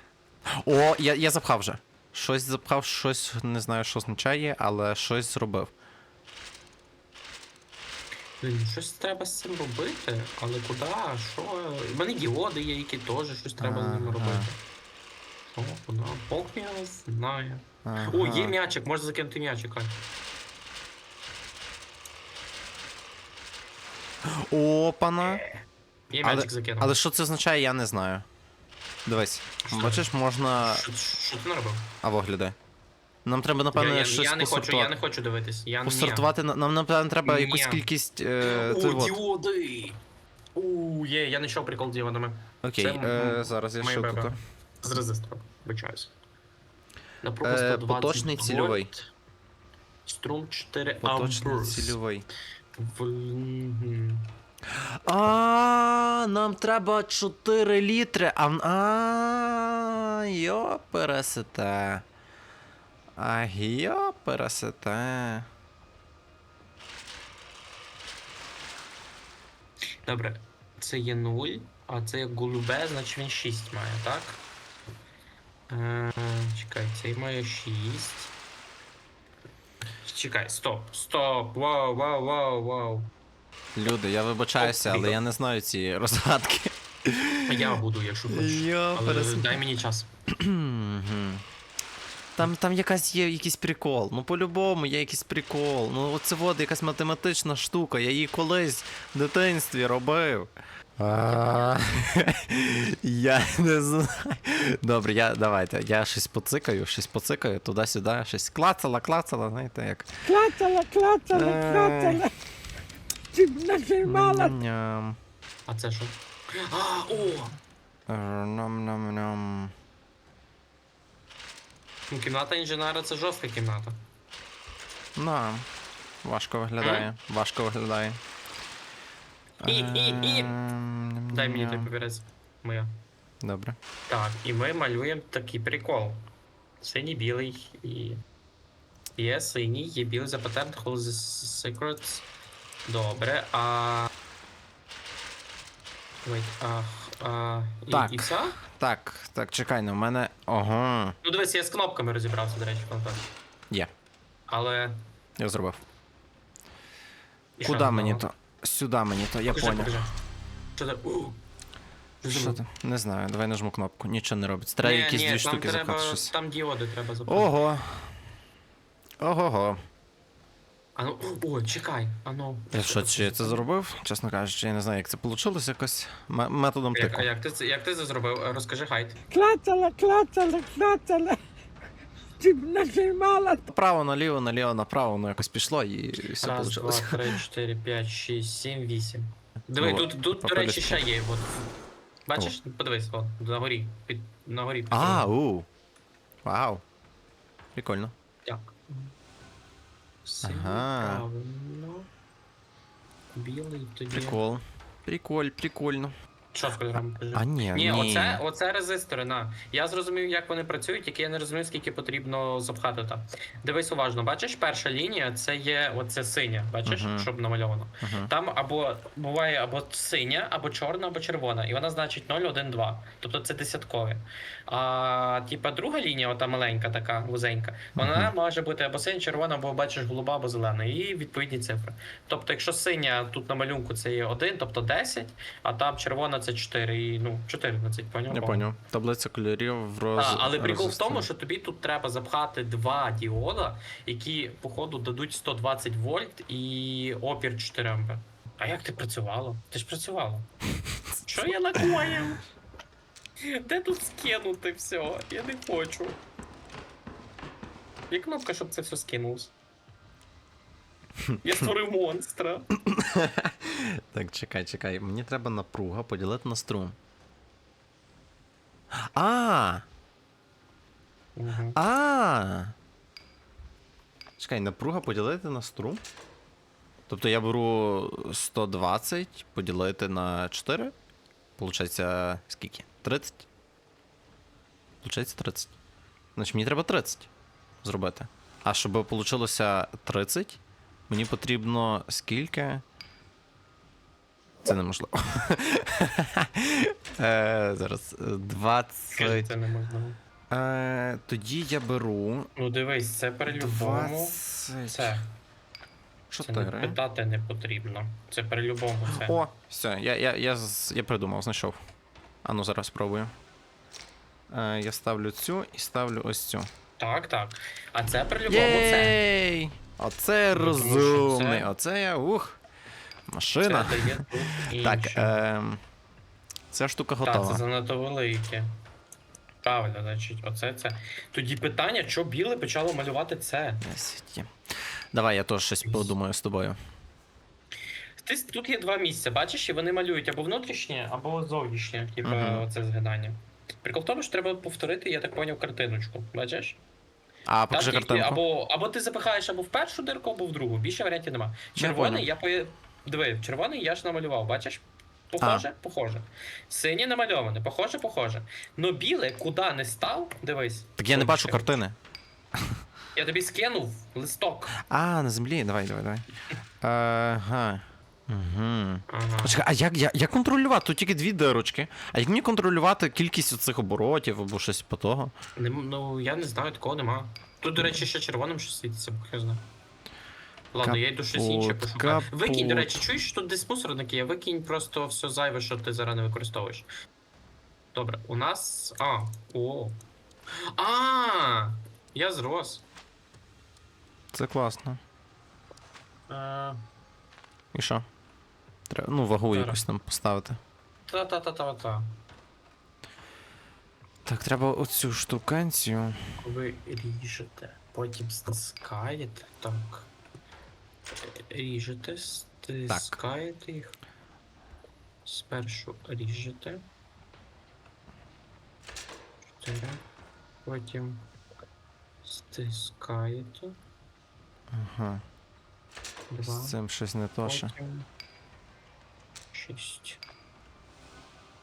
О, я, я запхав вже. Щось запхав, щось не знаю, що означає, але щось зробив. Блін, щось треба з цим робити, але куди? Що? У мене діоди є, які теж щось треба з ними Ага. робити. О, куди? Бог я знає. Ага. О, є м'ячик, можна закинути м'ячик. Ань. Опана. Є Але, м'ячик закинув. але що це означає, я не знаю. Дивись, бачиш, можна. Що, що ти наробив? А виглядай. Нам треба, напевно, я, я, щось я не хочу, я посортувати. не хочу дивитись. Я Посортувати, на- нам, напевно, треба Ні. якусь кількість. Е, ти О, от. діоди! У, є, я знайшов прикол діодами. Окей, Це, е, м, зараз я моє що бебе. тут. З резистором, вибачаюсь. Напруга Е, 120 поточний вольт, цільовий. Струм 4 Поточний амперс. цільовий. В... мгм. А, нам треба 4 літри. А, а йо пересете. А йо пересете. Добре, це є 0, а це як голубе, значить він 6 має, так? Е, чекай, цей має 6. Чекай, стоп, стоп, вау, вау, вау, вау. Люди, я вибачаюся, але я не знаю ці розгадки. А я буду, якщо хочеш. Йо, Але дай мені час. Там, там якась є якийсь прикол. Ну, по-любому є якийсь прикол. Ну, оце от якась математична штука. Я її колись в дитинстві робив. А, Я не знаю. Добре, я давайте. Я щось поцикаю, щось поцикаю туди-сюди, щось клацала, клацала, знаєте, як. Клацала, клацала, Е. клацала. Ти б нажимала. Ням. А це що? А, о! Нам-нам-нам. Ну, кімната інженера це жорстка кімната. На. Важко виглядає. Важко виглядає. Хі-хі-хі. Ем, Дай мені ням. той папірець. Моя. Добре. Так, і ми малюємо такий прикол. Синій, білий і. Є синій, є білий за паттерн Hold the Secrets. Добре, а. Wait, а. а і, Так. і все? Так, так, чекай, ну в мене. Ого. Ну дивись, я з кнопками розібрався, до речі, фантазі. Є. Але. Я зробив. і що мені дало? то? Сюди мені то, я Покажи, поняв. покажи. Що це? У! Що ти? Не знаю, давай нажму кнопку. Нічого не робиться. Треба Ні, якісь ні, дві там штуки треба, щось. Там діоди треба запхати. Ого. Ого-го. А ну, о, чекай, а ну. Я що, чи я це зробив? Чесно кажучи, я не знаю, як це вийшло якось м- методом Як, тику. а як ти, це- як ти це зробив? Розкажи хайт. Клацала, клацала, клацала. Ти б нажимала. Право наліво, наліво, направо, воно якось пішло і все Раз, вийшло. два, три, чотири, п'ять, шість, сім, вісім. Диви, Ну, тут, тут, до речі, ще є. От. Бачиш, подивись, от, на горі. Під, на горі. під А, у. Вау. Прикольно. Так. Синій, Ага. правильно. Білий, тоді. Прикол. Приколь, прикольно. Що з кольором покажи? А ні, Ні, ні. оце, оце резистори, на. Я зрозумів, як вони працюють, тільки я не розумію, скільки потрібно запхати там. Дивись уважно, бачиш, перша лінія це є оце синя, бачиш, Мгм. щоб намальовано. Мгм. Там або буває або синя, або чорна, або червона, і вона значить 0, 1, 2. Тобто це десяткові. А типа друга лінія, ота маленька, така вузенька, вона Мгм. може бути або синя, червона, або бачиш голуба, або зелена, і відповідні цифри. Тобто, якщо синя тут на малюнку це є 1, тобто 10, а там червона це 4, і ну 14, поняв? Я поняв. Таблиця кольорів в роз... А, але прикол в тому, що тобі тут треба запхати два діода, які, походу, дадуть 120 вольт і опір 4 ампер. А як ти працювала? Ти ж працювала. Що я накоїв? Де тут скинути все? Я не хочу. Є кнопка, щоб це все скинулось. Я створив монстра. Так, чекай, чекай. Мені треба напруга поділити на струм. А! Мгм. А! Чекай, напруга поділити на струм? Тобто я беру 120 поділити на 4. Получається скільки? 30? Получається 30. Значить, мені треба 30 зробити. А щоб вийшло 30, мені потрібно скільки? Це неможливо. Е, Зараз е, Скажи, 20. це не можна. Е, Тоді я беру Ну дивись, це при любому. 20. Це. Це не питати не потрібно. Це при любому це. О, все, я, я, я, я придумав, знайшов. А ну зараз спробую. Е, я ставлю цю і ставлю ось цю. Так, так. А це при любому це. Оце розумний. це- Оце я. Ух. Машина. Це дає тут Так, ем, ця штука Так, це занадто велике. Правильно, значить, оце це. Тоді питання, що біле почало малювати це? Давай, я теж щось подумаю з тобою. Ти, тут є два місця, бачиш, і вони малюють або внутрішнє, або зовнішнє, типу, Мгм. це згинання. Прикол в тому, що треба повторити, я так поняв, картиночку. Бачиш? А, покажи Так, і- картинку. Або, або ти запихаєш або в першу дирку, або в другу. Більше варіантів нема. Червоний я по... Диви, червоний я ж намалював, бачиш? Похоже, похоже. Синє намальоване, похоже, похоже. Но біле, куди не став, дивись. Так я не бачу картини. Я тобі скинув листок. А, на землі, давай, давай, давай. Ага. Угу. Ага. А як, як, як контролювати? Тут тільки дві дирочки. А як мені контролювати кількість оцих оборотів або щось по того? Нем- ну, я не знаю, такого нема. Тут, до речі, ще червоним щось світиться, бо хай знає. Ладно, я йду щось інше Капут, пошукаю. Викинь, до речі, чуєш, що тут десь мусорники є, викинь просто все зайве, що ти зараз не використовуєш. Добре, у нас. А, о. А! Я зрос. Це класно. Е, І що? Треба, ну, вагу Зараз. якусь там поставити. Та-та-та-та-та. Так, треба оцю штуканцію. Ви ріжете, потім стискаєте. Так. Ріжете, стискаєте їх. Спершу ріжете. Чотири. Потім Стискаєте. Ага. Два. З цим щось не то ще. потім Шість.